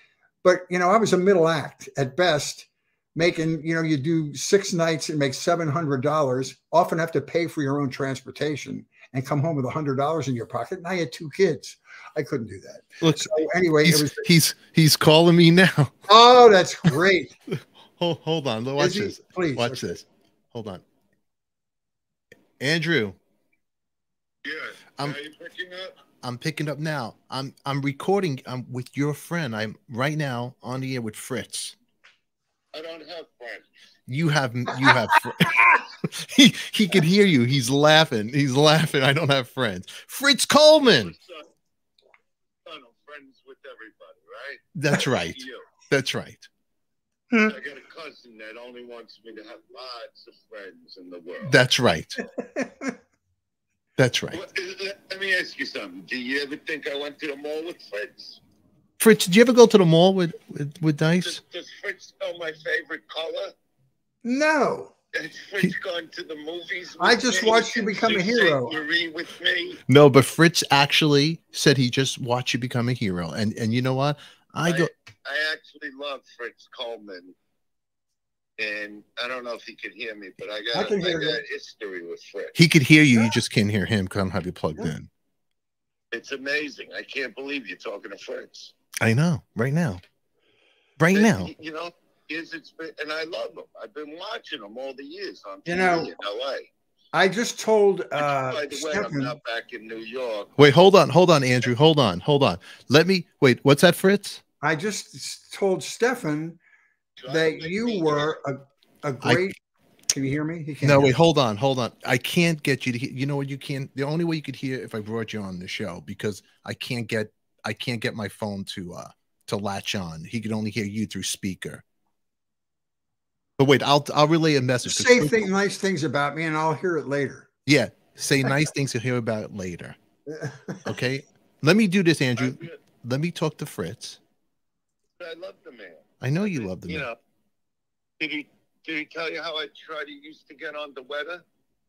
But, you know, I was a middle act at best, making, you know, you do six nights and make $700, often have to pay for your own transportation and come home with a hundred dollars in your pocket. And I had two kids. I couldn't do that. Look, So anyway, he's, was he's he's calling me now. oh, that's great. Hold, hold on. Watch he? this. Please. Watch this. Hold on. Andrew, Yeah. I'm- Are you picking up? I'm picking up now. I'm I'm recording. I'm with your friend. I'm right now on the air with Fritz. I don't have friends. You have you have fr- he he can hear you. He's laughing. He's laughing. I don't have friends. Fritz Coleman. What's? Son, I'm friends with everybody, right? That's right. That's right. Hmm. I got a cousin that only wants me to have lots of friends in the world. That's right. That's right. What- let, let me ask you something. Do you ever think I went to the mall with Fritz? Fritz, did you ever go to the mall with with, with Dice? Does, does Fritz know my favorite color? No. Has Fritz gone to the movies? I just me watched you become a seen hero. Saint Marie with me. No, but Fritz actually said he just watched you become a hero. And and you know what? I go I actually love Fritz Coleman. And I don't know if he could hear me, but I got I I, can hear got you. history with Fritz. he could hear you, you just can't hear him because I don't have you plugged in. It's amazing. I can't believe you're talking to Fritz. I know, right now. Right And, now. You know, is it's been, and I love him. I've been watching him all the years on You TV know, in LA. I just told Which, uh, by the way, I'm not back in New York. Wait, hold on, hold on, Andrew. Hold on, hold on. Let me wait. What's that, Fritz? I just told Stefan Trying that you were a, a great. can you hear me? He can't. No, hear wait, me. hold on, hold on. I can't get you to hear. You know what? You can't. The only way you could hear if I brought you on the show because I can't get I can't get my phone to uh to latch on. He could only hear you through speaker. But wait, I'll I'll relay a message. Say Fritz- thing, nice things about me, and I'll hear it later. Yeah, say nice things you'll hear about later. Okay. Let me do this, Andrew. Let me talk to Fritz. I love the man. I know you love the You man. know, did he did he tell you how I tried to used to get on the weather?